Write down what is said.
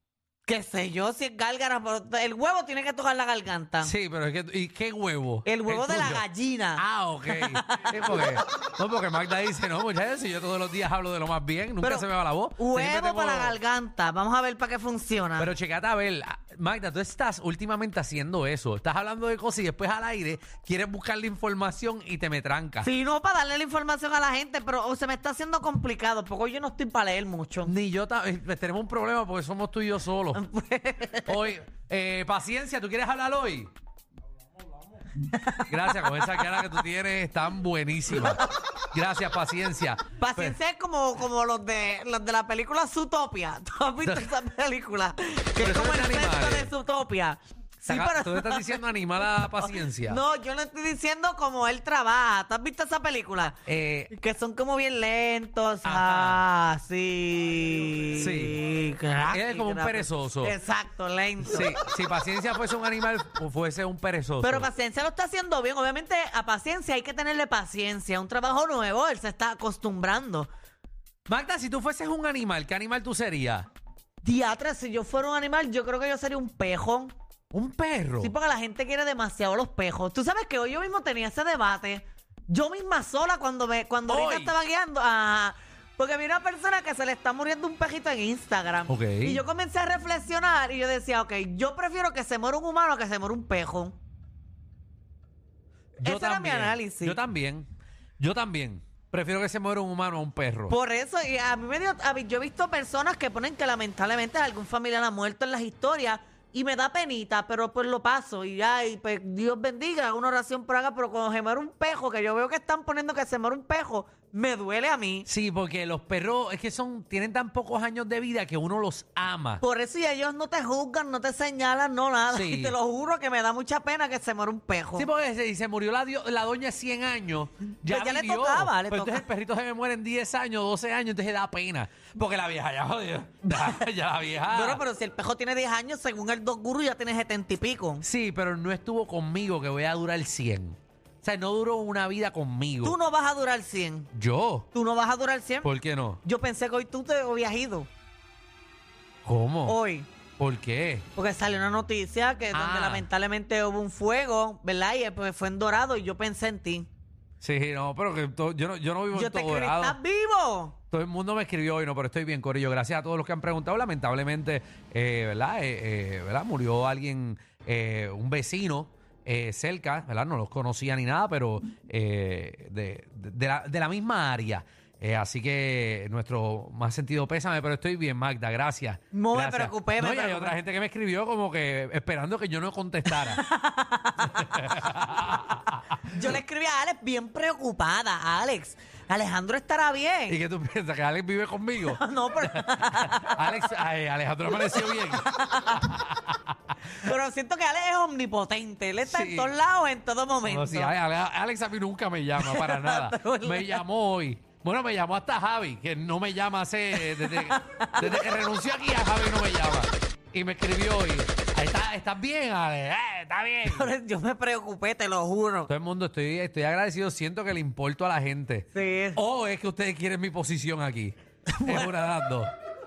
Qué sé yo, si es gárgara. pero El huevo tiene que tocar la garganta. Sí, pero es que, ¿y qué huevo? El huevo de la tuyo. gallina. Ah, ok. Sí, porque, no, porque Magda dice, no, muchachos, si yo todos los días hablo de lo más bien, nunca Pero se me va la voz. Siempre Huevo tengo- para la garganta. Vamos a ver para qué funciona. Pero checate a ver, ah, Magda, tú estás últimamente haciendo eso. Estás hablando de cosas y después al aire quieres buscar la información y te me trancas. si no, para darle la información a la gente, pero oh, se me está haciendo complicado porque hoy yo no estoy para leer mucho. Ni yo ta- eh, tenemos un problema porque somos tú y yo solos. Pues. Hoy, eh, paciencia, ¿tú quieres hablar hoy? Gracias, con esa cara que tú tienes tan buenísima. Gracias, paciencia. Pues, Paciencia es como, como los de los de la película Zootopia. ¿Tú has visto esa película? Que Pero es eso como es el de sexto animales. de Zootopia. Sí, Saca- pero- Tú le estás diciendo animada paciencia. No, yo le estoy diciendo como él trabaja. ¿Tú has visto esa película? Eh, Que son como bien lentos. Ajá. Ah, sí. Sí. Crack, Él es como un crack. perezoso. Exacto, lento. sí, si paciencia fuese un animal, fu- fuese un perezoso. Pero Paciencia lo está haciendo bien. Obviamente, a Paciencia hay que tenerle paciencia. Un trabajo nuevo, él se está acostumbrando. Magda, si tú fueses un animal, ¿qué animal tú serías? Diatra, si yo fuera un animal, yo creo que yo sería un pejo. Un perro. Sí, porque la gente quiere demasiado los pejos. Tú sabes que hoy yo mismo tenía ese debate. Yo misma sola cuando me, cuando Rita Hoy. estaba guiando. ajá. porque vi una persona que se le está muriendo un pejito en Instagram. Ok. Y yo comencé a reflexionar y yo decía, ok, yo prefiero que se muera un humano a que se muera un pejo. ese era mi análisis. Yo también. Yo también. Prefiero que se muera un humano a un perro. Por eso, y a mí me dio- a mí- yo he visto personas que ponen que lamentablemente algún familiar ha muerto en las historias y me da penita, pero pues lo paso y ay, pues Dios bendiga, hago una oración por acá, pero cuando se muere un pejo, que yo veo que están poniendo que se muere un pejo, me duele a mí. Sí, porque los perros es que son tienen tan pocos años de vida que uno los ama. Por eso y ellos no te juzgan, no te señalan, no nada. Sí. Y te lo juro que me da mucha pena que se muera un pejo. Sí, porque se, se murió la, dio- la doña de 100 años. Ya, Pues ya le vivió. tocaba, le Pero entonces el tocaba. perrito se me muere en 10 años, 12 años, entonces da pena. Porque la vieja ya jodió. Ya, ya la vieja. Bueno, pero si el pejo tiene 10 años, según el dos gurú ya tiene 70 y pico. Sí, pero no estuvo conmigo que voy a durar 100. O sea, no duró una vida conmigo. Tú no vas a durar 100. ¿Yo? Tú no vas a durar 100. ¿Por qué no? Yo pensé que hoy tú te habías ido. ¿Cómo? Hoy. ¿Por qué? Porque salió una noticia que Ah. donde lamentablemente hubo un fuego, ¿verdad? Y eh, pues, fue en Dorado y yo pensé en ti. Sí, no, pero que to- yo, no, yo no vivo Yo en te todo escribí, Dorado. ¿estás vivo? Todo el mundo me escribió hoy, no, pero estoy bien, Corillo. Gracias a todos los que han preguntado. Lamentablemente, eh, ¿verdad? Eh, eh, ¿verdad? Murió alguien, eh, un vecino eh, cerca, ¿verdad? No los conocía ni nada, pero eh, de, de- de la, de la misma área. Eh, así que nuestro más sentido pésame, pero estoy bien, Magda, gracias. No me Gracias. preocupé, me No, y hay preocupé. otra gente que me escribió como que esperando que yo no contestara. Yo le escribí a Alex bien preocupada, Alex. Alejandro estará ¿Y bien. que tú piensas? ¿Que Alex vive conmigo? No, pero, Alex, ay, Alejandro amaneció bien. pero siento que Alex es omnipotente. Él está Sí. en todos lados en todo momento. No, sí, Ale- Ale- Alex, a mí nunca me llama para nada. me llamó hoy. Bueno, me llamó hasta Javi, que no me llama hace. Desde, desde que renunció aquí a Javi no me llama. Y me escribió hoy. ¿Estás, estás bien, Ale? Eh, está bien. Pero yo me preocupé, te lo juro. Todo el mundo, estoy, estoy agradecido. Siento que le importo a la gente. Sí. O es que ustedes quieren mi posición aquí. Es una de las dos.